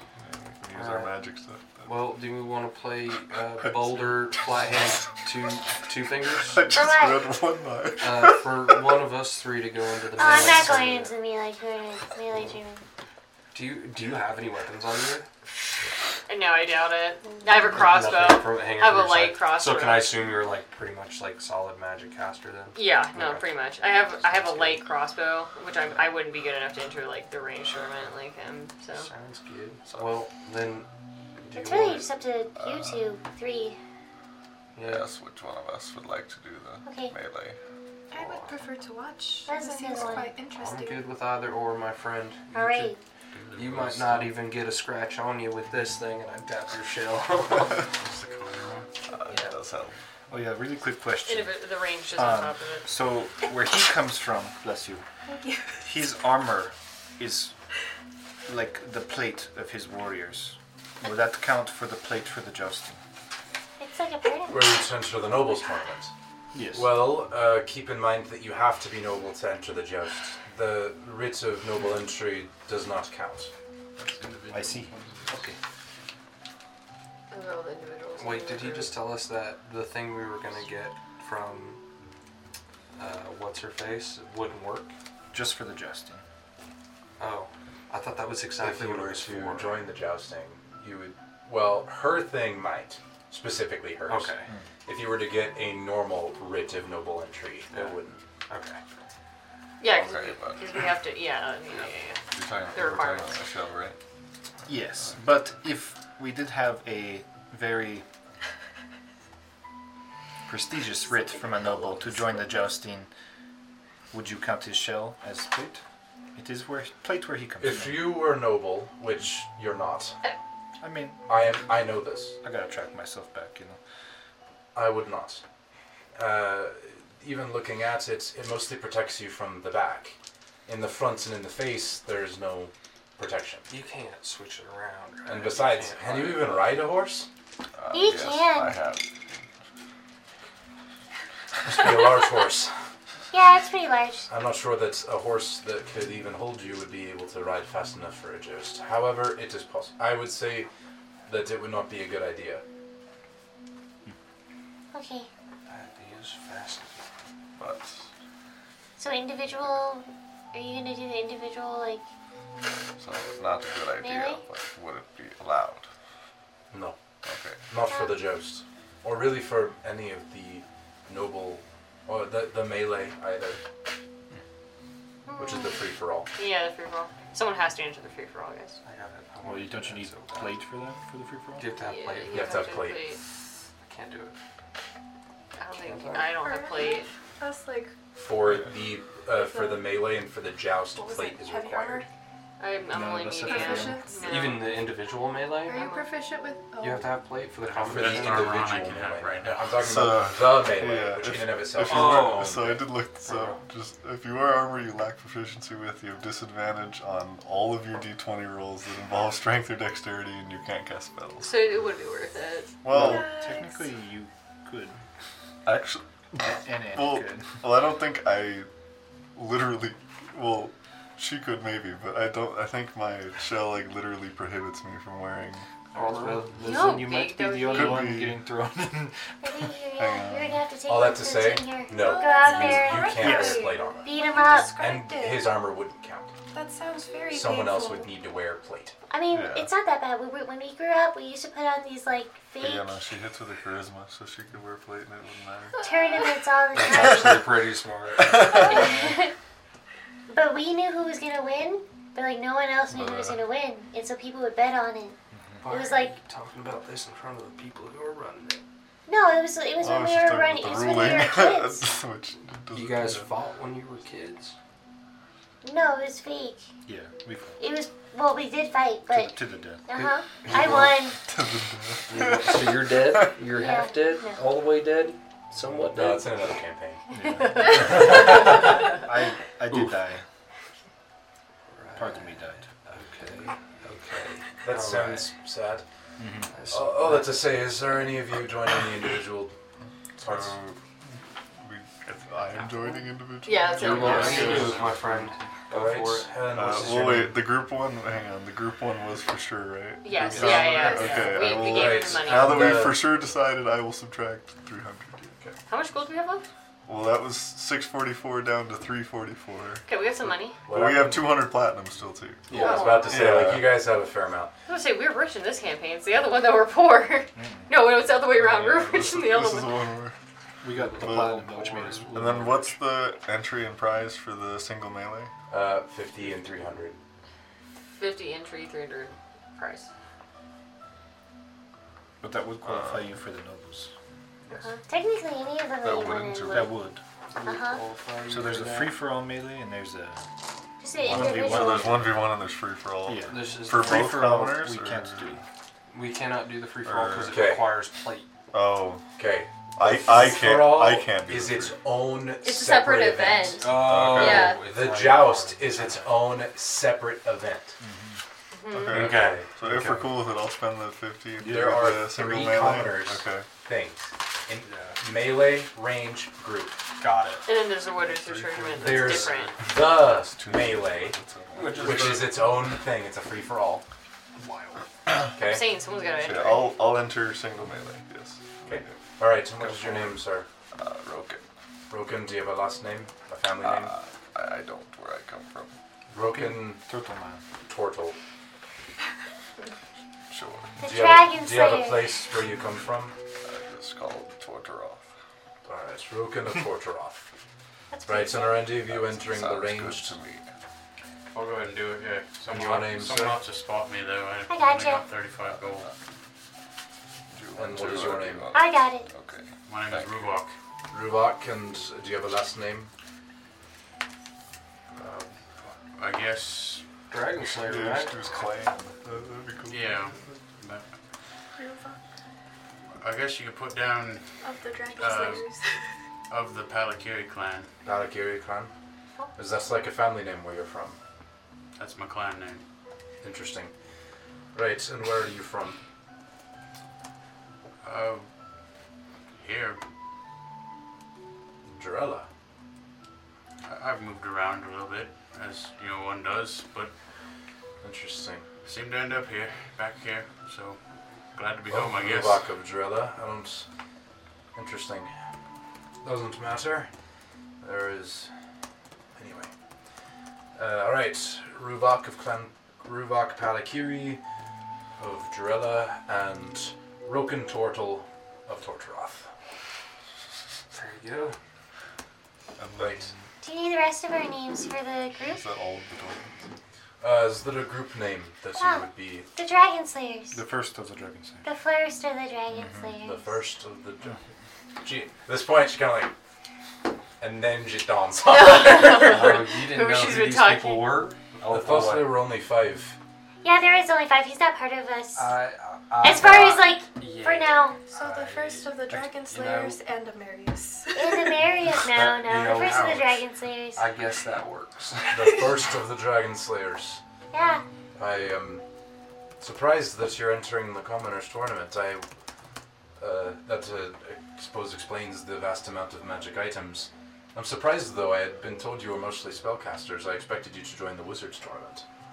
we can use our Alright. magic stuff. then. Well, do we want to play uh, Boulder, Flathead, two two fingers? I just Alright. read one line. Uh, for one of us three to go into the. Oh, I'm melee not going area. into the melee tournament. Melee tournament. Do you do you have any weapons on you? No, I doubt it. I have a Nothing crossbow. from hanging I have from a your light side. crossbow. So can I assume you're like pretty much like solid magic caster then? Yeah, no, Okay. pretty much. I have I have a light crossbow, which I'm, I wouldn't be good enough to enter like the range tournament like him. So Sounds good. well then. Do It's you really want? just up to you two, three. Yeah. Yes, which one of us would like to do the Okay. melee? I would prefer to watch. That's This a good seems one. quite I'm interesting. good with either or, my friend. You All right. could- you might not even get a scratch on you with this thing, and I've got your shell. It's the Conner one. Uh, Yeah. It does help. Oh yeah, really quick question. and if it, the range is on Um, top of it. So where he comes from, bless you. Thank you. His armor is like the plate of his warriors. Would that count for the plate for the jousting? It's like a part of Where you to enter the Nobles tournament. Yes. Well, uh, keep in mind that you have to be noble to enter the joust. The writ of noble entry does not count. I see. okay. I rolled individuals. Wait, did he just tell us that the thing we were gonna get from uh, what's her face wouldn't work? Just for the jousting. Oh, I thought that was If exactly you what it were was to for. join the jousting, you would. Well, her thing might. Specifically hers. Hmm. Okay, If you were to get a normal writ of noble entry, Yeah. it wouldn't. okay. Yeah, because Okay, but- we, 'cause we have to. Yeah, yeah, yeah, yeah. You're The talking, we're talking about requirements. the shell, right? Yes, but if we did have a very prestigious writ from a noble to join the jousting, would you count his shell as plate? It is where plate where he comes If from. you were noble, which you're not, Uh, I mean, I am. I know this. I gotta track myself back, you know. I would not. Uh, even looking at it, it mostly protects you from the back. In the front and in the face, there's no protection. You can't switch it around. Right? And besides, can't. can you even ride a horse? Uh, He yes, can. I have. Must be a large horse. Yeah, it's pretty large. I'm not sure that a horse that could even hold you would be able to ride fast enough for a joust. However, it is possible. I would say that it would not be a good idea. Okay. That is fascinating. But So individual. Are you gonna do the individual like? so not a good idea. Really? But would it be allowed? No, Okay. not for the joust, or really for any of the noble, or the the melee either, which is the free for all. Yeah, the free roll. Someone has to enter the free for all, guys. I got it. I Well, want you, to don't do you that need so bad. plate for that for the free for all? Do you have to have plate? you have to have plate. I can't do it. I don't think I don't have plate. That's like For the uh, for the melee and for the joust, What was plate it? is Heavy required. I'm, I'm No, only that's needing. okay. Proficiency? no. Even the individual melee. Are you proficient with? Oh, You have to have plate for the How Not common. for the That's enemy. not individual wrong, I melee. can have right now. I'm talking So, about the melee, yeah, which in if- and of itself. If is you Oh. are- so I did look this up. Just if you are armor you lack proficiency with, you have disadvantage on all of your d20 rolls that involve strength or dexterity, and you can't cast spells. So it would be worth it. Well, Technically, you could. actually, And it well, could. well, I don't think I literally. Well, she could maybe, but I don't. I think my shell like literally prohibits me from wearing. Well, You know how big that would be? Could be. thrown in. Maybe you're, Hang on. yeah, you're gonna have to take All one that to for the say, team here. no, Go you, out you there, can't Yes. wear plate armor, beat him you up. and described it. his armor wouldn't count. That sounds very. Someone else would painful. need to wear plate. I mean, Yeah. it's not that bad. We, we, when we grew up, we used to put on these like fake But yeah, no, she hits with a charisma, so she could wear plate, and it wouldn't matter. tournaments all the That's time. actually pretty smart. but we knew who was gonna win, but like no one else knew who was Bruh. gonna win, and so people would bet on it. Why was are you like- talking about this in front of the people who are running it. No, it was it Oh, was Well, when we she's were talking about running. the It was when we were ruling, kids. which doesn't You guys count. fought when you were kids. No, it was fake. Yeah, we It was well, we did fight, to, the- but to the death. uh huh. I won. so you're dead. You're Yeah. half dead. No. All the way dead. somewhat No, dead. it's in another campaign. I, I did Oof. die. Part of me died. Okay. Okay. That All sounds sad. right. Mm-hmm. So- All, all that to say is, are any of you joining the individual parts? So, Um, we, I'm joining individual. Yeah, that's You're it. welcome Yes. to do it, my friend. All right. And Uh, what's his name? well, wait. The group one. Hang on. The group one was for sure, right? Yes, Group yeah, one? yeah. Okay. We, I will, we gave him right. the money. now that we Uh, for sure decided, I will subtract 300. Okay. How much gold do we have left? Well, that was 644 down to 344. Okay, we have some money. But we have 200 platinum still too. Yeah, I was about to say, Yeah. like, you guys have a fair amount. I was gonna say we're rich in this campaign. It's the other one that we're poor. no, it was the other way around. We're rich This, in is- the other this is one. the one where. We got the Well, platinum, though, which made us. And then what's the entry and prize for the single melee? Uh, 50 and 300. Fifty entry, three hundred price. But that would qualify you for the nobles. Uh-huh. Technically, any of them that That you wouldn't wanted do would. That would. Uh-huh. So there's a free for all melee and there's a. Just an One v one. So individual. there's 1v1 and there's free for all. Yeah. This is For for free both for all, commoners. we we can't can't do. We cannot do the free for all because Okay. it requires plate. Oh. Okay. I, I can't. Thrall I can't be. is the its free. own It's a separate event. Oh, Yeah. The joust is its own separate event. Mm-hmm. Okay. Okay. So if we're cool with it, I'll spend the 50. and There do are the single three melee. commoners. Okay. Things. In melee range group. Got it. And then there's the Wooders Returnment. That's There's different. the melee, Which is which is its own thing. It's a free for all. wild. I'm Okay. saying someone's gotta So enter. yeah, I'll, I'll enter single melee. Yes. Okay. All right. So what is your name, sir? Uh, Roken. Roken. Do you have a last name? A family name? Uh, I, I don't where I come from. Roken Turtle man. Tortle. Sure. The Do you, have dragon a, do you have a slayer. place where you come from? Uh, it's called Tortoroth. All right. Roken of Tortoroth. That's pretty Right. So Narendra, you entering the Sounds good range. to me. I'll go ahead and do it, yeah. Someone, Your name, someone sir? ought to spot me, though. I, I only gotcha. got 35 gold. Do you And want what to is your or do you name? want- I got it. Okay. My name is Thank you. Ruvok. Ruvak, and do you have a last name? I guess, Dragon Slayer, Yeah, right? just do his clan. That, that'd be cool. yeah. But I guess you could put down Of the dragon Uh, slayers. of the Palakiri clan. Balakiri Khan. Is that like a family name where you're from? That's my clan name. Interesting. Right, and where are you from? Uh, here, Jarella. I- I've moved around a little bit, as you know one does, but Interesting. seem to end up here, back here. So glad to be home, I Well, guess. Ruvak of Jarella. I don't. Interesting. Doesn't matter. There is. Anyway. Uh, Alright, Ruvak of Clan. Ruvak Palakiri of Jarella and Roken Tortle of Tortoroth. There you go. And then, Right. Do you need the rest of our names for the group? Is that all of the dwarves? Uh, is there a group name that you would be The dragon slayers. The first of the dragon slayer. The first of the dragon Mm-hmm. slayers. the first of the? Gee, at this point she kind of like, and then she dawns on. Uh, you didn't Who know she's who been these talking. people were? Oh, I thought boy. there were only five. Yeah, there is only five. He's not part of us. I, as far as like for now, so the first of the dragon slayers and Amarius. in the Marius now, Oh, no, You know, the first of ouch. the dragon slayers. I guess that works. The first of the dragon slayers. Yeah, I am surprised that you're entering the commoners tournament. I uh, that uh, I suppose explains the vast amount of magic items. I'm surprised though. I had been told you were mostly spellcasters. I expected you to join the wizards tournament.